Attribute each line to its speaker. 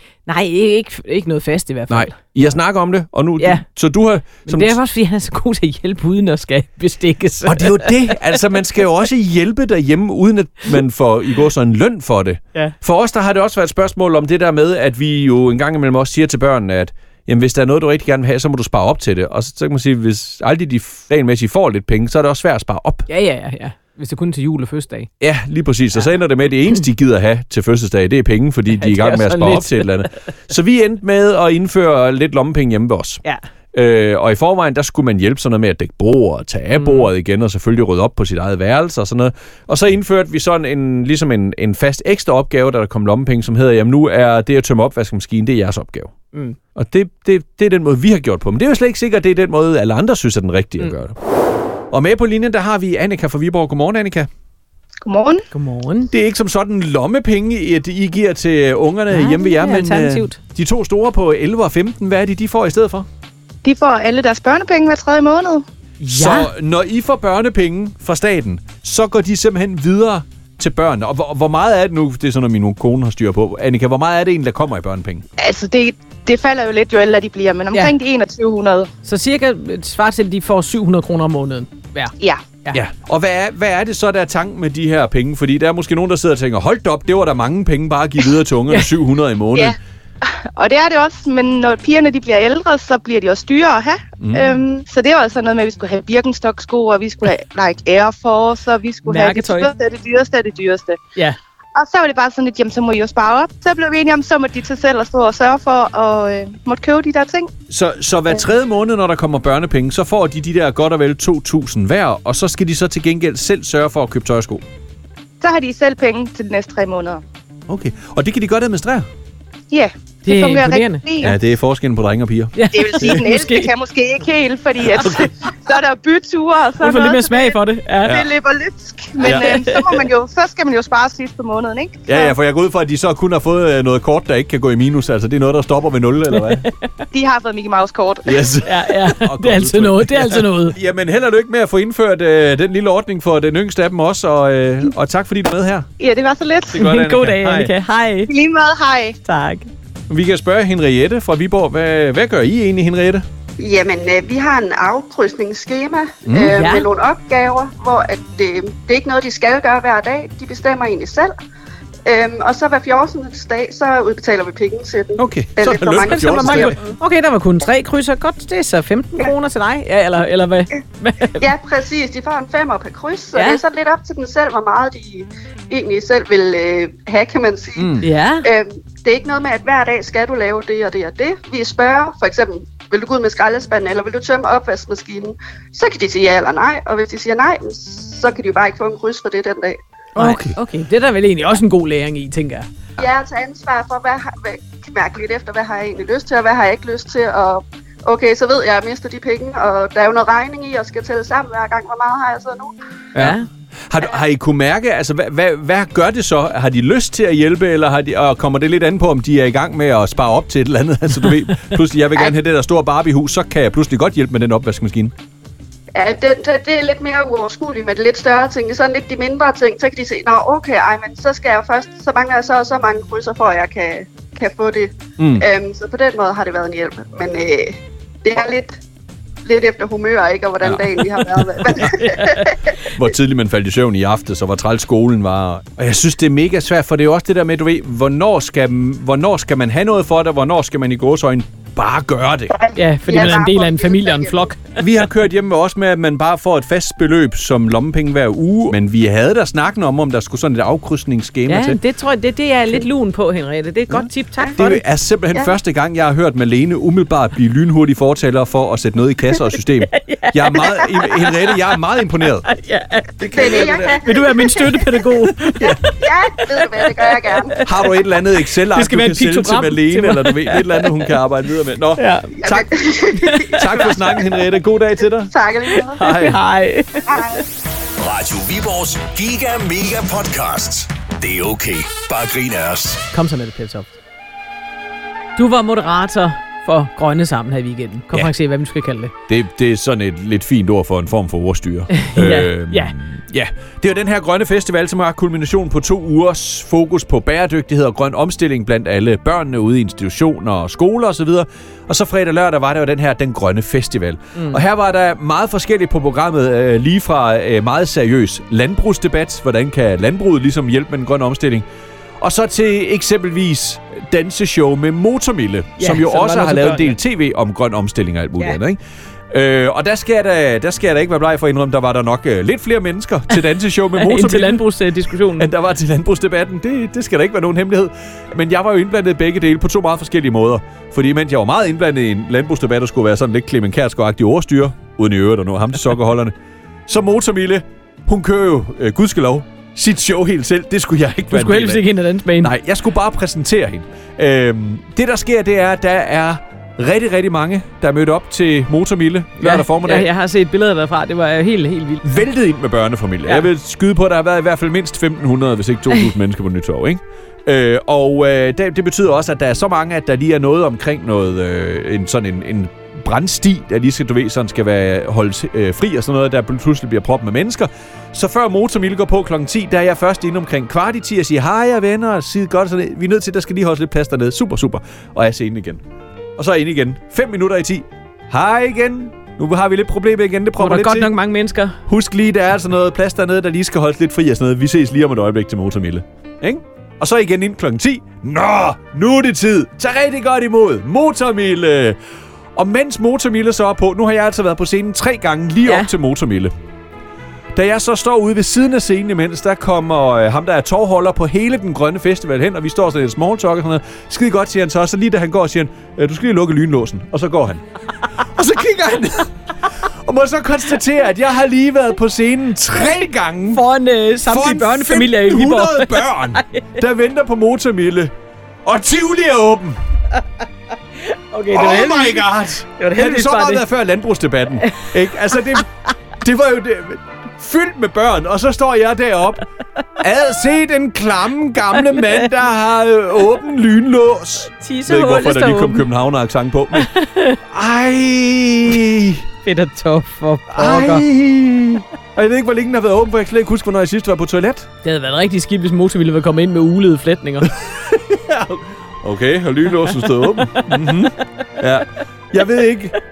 Speaker 1: Nej, ikke, ikke noget fast i hvert fald.
Speaker 2: Nej, I har snakket om det, og nu...
Speaker 1: Ja.
Speaker 2: Du, så du har...
Speaker 1: Men det er også, fordi han er så god til at hjælpe uden at skal bestikkes.
Speaker 2: Og det er jo det. Altså, man skal jo også hjælpe derhjemme, uden at man får i går så en løn for det.
Speaker 1: Ja.
Speaker 2: For os, der har det også været et spørgsmål om det der med, at vi jo en gang imellem også siger til børnene, at jamen, hvis der er noget, du rigtig gerne vil have, så må du spare op til det. Og så, så kan man sige, hvis aldrig de regelmæssigt får lidt penge, så er det også svært at spare op.
Speaker 1: Ja, ja, ja, ja. Hvis det kun er til jul og fødselsdag.
Speaker 2: Ja, lige præcis. Og så ender det med, at det eneste, de gider have til fødselsdag, det er penge, fordi de er i
Speaker 1: er
Speaker 2: gang med at spare
Speaker 1: lidt.
Speaker 2: op til et eller andet. Så vi endte med at indføre lidt lommepenge hjemme ved os.
Speaker 1: Ja.
Speaker 2: Øh, og i forvejen, der skulle man hjælpe sådan noget med at dække bord og tage af bordet igen, og selvfølgelig rydde op på sit eget værelse og sådan noget. Og så indførte vi sådan en, ligesom en, en fast ekstra opgave, da der kom lommepenge, som hedder, jamen nu er det at tømme opvaskemaskinen, det er jeres opgave.
Speaker 1: Mm.
Speaker 2: Og det, det, det er den måde, vi har gjort på. Men det er jo slet ikke sikkert, at det er den måde, alle andre synes er den rigtige mm. at gøre det. Og med på linjen, der har vi Annika fra Viborg. Godmorgen, Annika.
Speaker 3: Godmorgen.
Speaker 1: Godmorgen.
Speaker 2: Det er ikke som sådan lommepenge, at I giver til ungerne
Speaker 1: Nej,
Speaker 2: hjemme ved jer,
Speaker 1: det er
Speaker 2: men øh, de to store på 11 og 15, hvad er det, de får i stedet for?
Speaker 3: De får alle deres børnepenge hver tredje måned.
Speaker 1: Ja.
Speaker 2: Så når I får børnepenge fra staten, så går de simpelthen videre til børnene. Og hvor, hvor meget er det nu, det er sådan, at min kone har styr på. Annika, hvor meget er det egentlig, der kommer i børnepenge?
Speaker 3: Altså, det, det falder jo lidt, jo ældre de bliver, men omkring ja. de 2100.
Speaker 1: Så cirka et svar til, at de får 700 kroner om måneden hver.
Speaker 3: Ja,
Speaker 2: Ja, og hvad er, hvad er det så, der er tanken med de her penge? Fordi der er måske nogen, der sidder og tænker, hold op, det var der mange penge bare at give videre til ungerne,
Speaker 1: Ja.
Speaker 2: 700 i måneden.
Speaker 3: Ja. Og det er det også, men når pigerne de bliver ældre, så bliver de også dyrere at have.
Speaker 2: Mm.
Speaker 3: Øhm, så det var altså noget med, at vi skulle have Birkenstock-sko, og vi skulle have like Air Force, og vi skulle
Speaker 1: Mærketøj.
Speaker 3: have det dyreste, det dyreste, af det dyreste.
Speaker 1: Ja.
Speaker 3: Og så var det bare sådan lidt, jamen så må I jo spare op. Så blev vi enige om, så må de til selv at stå og sørge for at øh, måtte købe de der ting.
Speaker 2: Så, så hver tredje måned, når der kommer børnepenge, så får de de der godt og vel 2.000 hver, og så skal de så til gengæld selv sørge for at købe tøj og sko.
Speaker 3: Så har de selv penge til de næste tre måneder.
Speaker 2: Okay. Og det kan de godt administrere?
Speaker 3: Ja,
Speaker 1: Det er
Speaker 3: fungerer rigtig fint.
Speaker 2: Ja, det er forskellen på drenge og piger.
Speaker 1: Ja.
Speaker 3: Det vil sige, at den ældste kan måske ikke helt, fordi at, så er der byture og
Speaker 1: Du
Speaker 3: sådan
Speaker 1: får lidt mere
Speaker 3: noget.
Speaker 1: smag for det. Ja.
Speaker 3: Det løber løbsk. Men
Speaker 2: Ja.
Speaker 3: øh, så, må man jo, så skal man jo spare sidst på måneden, ikke?
Speaker 2: Ja, ja, for jeg går ud fra, at de så kun har fået øh, noget kort, der ikke kan gå i minus. Altså, det er noget, der stopper ved 0, eller hvad?
Speaker 3: De har fået Mickey Mouse-kort.
Speaker 2: Yes.
Speaker 1: Ja, ja. Det er altid noget. Det er altid noget.
Speaker 2: Jamen, held og lykke med at få indført øh, den lille ordning for den yngste af dem også, og, øh, og tak fordi du er med her.
Speaker 3: Ja, det var så lidt.
Speaker 2: Det er godt,
Speaker 1: god dag,
Speaker 2: Hej.
Speaker 1: Annika. Hej.
Speaker 3: I Lige måde, hej.
Speaker 1: Tak.
Speaker 2: Vi kan spørge Henriette fra Viborg, hvad, hvad gør I egentlig, Henriette?
Speaker 4: Jamen, øh, vi har en afkrydsningsskema
Speaker 2: Mm.
Speaker 4: mm, øh,
Speaker 1: Ja.
Speaker 4: med nogle opgaver, hvor at, øh, det er ikke noget, de skal gøre hver dag. De bestemmer egentlig selv. Øhm, og så hver 14. dag, så udbetaler vi penge til dem.
Speaker 2: Okay,
Speaker 4: Eller
Speaker 2: så er der
Speaker 4: mange
Speaker 1: Så var
Speaker 2: 14.
Speaker 1: mange-. Okay, der var kun tre krydser. Godt, det er så 15 kroner til dig. Ja, eller, eller hvad?
Speaker 4: Ja, præcis. De får en femmer per kryds, så
Speaker 1: Ja.
Speaker 4: ja. det er så lidt op til dem selv, hvor meget de egentlig selv vil øh, have, kan man sige.
Speaker 2: Mm.
Speaker 1: Ja.
Speaker 4: Øhm, det er ikke noget med, at hver dag skal du lave det og det og det. Vi spørger for eksempel, vil du gå ud med skraldespanden, eller vil du tømme opvaskemaskinen? Så kan de sige ja eller nej, og hvis de siger nej, så kan de jo bare ikke få en kryds for det den dag.
Speaker 2: Okay.
Speaker 1: Okay, det er der vel egentlig også en god læring i, tænker jeg.
Speaker 4: Jeg tager ansvar for, hvad, har, hvad mærke lidt efter, hvad har jeg egentlig lyst til, og hvad har jeg ikke lyst til, og okay, så ved jeg, at jeg mister de penge, og der er jo noget regning i, og skal tælle sammen hver gang, hvor meget har jeg så nu?
Speaker 1: Ja.
Speaker 2: Har, du, har I kunne mærke, altså hvad, hvad, hvad gør det så? Har de lyst til at hjælpe, eller har de, og kommer det lidt an på, om de er i gang med at spare op til et eller andet? Altså du ved, pludselig, jeg vil gerne have det der store Barbie-hus, så kan jeg pludselig godt hjælpe med den opvaskemaskine.
Speaker 4: Ja, det, det, det er lidt mere uoverskueligt med de lidt større ting. Sådan lidt de mindre ting, så kan de se, nå okay, ej, men så skal jeg først, så mangler jeg så og så mange krydser, for at jeg kan, kan få det.
Speaker 2: Mm.
Speaker 4: Øhm, så på den måde har det været en hjælp. Men øh, det er lidt, lidt efter humør, ikke? Og hvordan
Speaker 2: Ja.
Speaker 4: dagen lige har været.
Speaker 2: Hvor tidligt man faldt i søvn i aften, så hvor træls skolen var. Og jeg synes, det er mega svært, for det er jo også det der med, du ved, hvornår skal, hvornår skal man have noget for det, og hvornår skal man i gåsøjne bare gøre det.
Speaker 1: Ja, fordi
Speaker 4: Ja,
Speaker 1: man er en del af en familie og en flok.
Speaker 2: Vi har kørt hjemme med os med, at man bare får et fast beløb som lommepenge hver uge, men vi havde da snakken om, om der skulle sådan et afkrydsningsskema
Speaker 1: Ja,
Speaker 2: til.
Speaker 1: det tror jeg, det, det er lidt lun på, Henriette. Det er et godt tip. Tak for
Speaker 2: Det
Speaker 1: det.
Speaker 2: er simpelthen ja.
Speaker 4: Ja.
Speaker 2: første gang, jeg har hørt Malene umiddelbart blive lynhurtig fortaler for at sætte noget i kasser og system. Jeg er meget, Henriette, jeg er meget imponeret.
Speaker 1: Ja.
Speaker 2: Det
Speaker 4: er det, jeg kan.
Speaker 1: Vil du være min støttepædagog?
Speaker 4: Ja, ved du hvad, det gør jeg gerne.
Speaker 2: Har du et eller andet excel
Speaker 1: skal
Speaker 2: du
Speaker 1: være
Speaker 2: kan
Speaker 1: et
Speaker 2: sælge til
Speaker 1: piktogram
Speaker 2: Malene,
Speaker 1: til mig.
Speaker 2: eller du ved, et eller andet, hun kan arbejde videre med. Nå,
Speaker 1: Ja.
Speaker 2: tak, tak for snakken, Henriette. God dag til dig.
Speaker 4: Tak alligevel.
Speaker 2: Hej.
Speaker 1: Hej.
Speaker 5: Radio Viborgs Giga Mega Podcast. Det er okay. Bare grin af os.
Speaker 1: Kom så med det, Pels Du var moderator for Grønne Sammen her i weekenden. Kom
Speaker 2: Ja.
Speaker 1: se, hvad man skal kalde det.
Speaker 2: Det, det er sådan et lidt fint ord for en form for ordstyre.
Speaker 1: Ja, ja.
Speaker 2: Ja. Det er den her grønne festival, som har kulmination på to ugers fokus på bæredygtighed og grøn omstilling blandt alle børnene ude i institutioner og skoler osv. Og så fredag og lørdag var der jo den her Den Grønne Festival. Mm. Og her var der meget forskelligt på programmet, øh, lige fra øh, meget seriøs landbrugsdebat, hvordan kan landbruget ligesom hjælpe med den grønne omstilling, og så til eksempelvis danseshow med Motormille,
Speaker 1: Ja,
Speaker 2: som jo
Speaker 1: som
Speaker 2: også har lavet en del tv om grøn omstilling og alt muligt
Speaker 1: ja.
Speaker 2: andet, ikke? Øh, og der skal, jeg da, der skal jeg da ikke være bleg for at indrømme, der var der nok øh, lidt flere mennesker til danseshow med
Speaker 1: Ind til landbrugsdiskussionen.
Speaker 2: end der var til landbrugsdebatten. Det, det skal der ikke være nogen hemmelighed. Men jeg var jo indblandet i begge dele på to meget forskellige måder. Fordi mens jeg var meget indblandet i en landbrugsdebat, der skulle være sådan lidt Clemen Kærsgaard-agtig overstyre, uden i øvrigt at nå ham til sokkerholderne, så Motormille, hun kører jo, øh, gudskelov, sit show helt selv. Det skulle jeg ikke
Speaker 1: Du
Speaker 2: være
Speaker 1: skulle
Speaker 2: en del
Speaker 1: helst ikke ind i hende.
Speaker 2: Nej, jeg skulle bare præsentere hende. Øhm, det, der sker, det er, at der er rigtig, rigtig mange, der er mødt op til Motormille lørdag formiddag.
Speaker 1: Ja, jeg har set billeder derfra. Det var helt, helt vildt.
Speaker 2: Væltet ind med børnefamilier.
Speaker 1: Ja.
Speaker 2: Ja. Jeg vil skyde på, at der har været i hvert fald mindst 1.500, hvis ikke 2.000 mennesker på Nytorv, ikke? Øh, og øh, det, det betyder også, at der er så mange, at der lige er noget omkring noget, øh, en, sådan en, en brandsti, der lige skal, du ved, sådan skal være holdt øh, fri og sådan noget, der pludselig bliver proppet med mennesker. Så før Motormille går på kl. 10, der er jeg først inde omkring kvart i 10 og siger, hej venner, og siger godt, sådan, vi er nødt til, der skal lige holdes lidt plads dernede. Super, super. Og jeg er inde igen. Og så inde igen. 5 minutter i 10. Hej igen. Nu har vi lidt problemer igen, det prøver
Speaker 1: der er
Speaker 2: lidt
Speaker 1: godt
Speaker 2: til.
Speaker 1: nok mange mennesker.
Speaker 2: Husk lige, der er altså noget plads dernede, der lige skal holdes lidt fri og sådan noget. Vi ses lige om et øjeblik til Motormille. Ikke? Og så igen ind kl. 10. Nå, nu er det tid. Tag rigtig godt imod Motormille. Og mens Motormille så er på, nu har jeg altså været på scenen tre gange lige
Speaker 1: Ja.
Speaker 2: op til Motormille. Da jeg så står ude ved siden af scenen imens, der kommer øh, ham, der er tovholder på hele den grønne festival hen, og vi står sådan lidt small talk og sådan noget. Skide godt, siger han så. Så lige da han går, siger han, "Øh, du skal lige lukke lynlåsen. Og så går han. og så kigger han ned. Og må så konstatere, at jeg har lige været på scenen tre gange.
Speaker 1: Foran øh, samtlige børnefamilier i Viborg.
Speaker 2: 100 børn, der venter på motormille. Og Tivoli er åben.
Speaker 1: Okay, det
Speaker 2: oh
Speaker 1: var
Speaker 2: my
Speaker 1: heldigvis-
Speaker 2: god.
Speaker 1: Det var
Speaker 2: det
Speaker 1: heldigvis
Speaker 2: så
Speaker 1: bare
Speaker 2: meget
Speaker 1: det.
Speaker 2: været før landbrugsdebatten. ikke? Altså, det, det var jo det, fyldt med børn, og så står jeg deroppe. Ad, se den klamme gamle mand, der har øh, åben lynlås. Jeg ved ikke, hvorfor der lige kom
Speaker 1: åben.
Speaker 2: københavner accent på. Men... Ej.
Speaker 1: Fedt og tof for
Speaker 2: Ej.
Speaker 1: pokker.
Speaker 2: Og jeg ved ikke, hvor længe den har været åben, for jeg kan slet ikke huske, hvornår jeg sidst var på toilet.
Speaker 1: Det havde været rigtig skidt, hvis motor ville være kommet ind med ulede flætninger.
Speaker 2: Okay, og lynlåsen stod åben. Mm-hmm. Ja. Jeg ved ikke...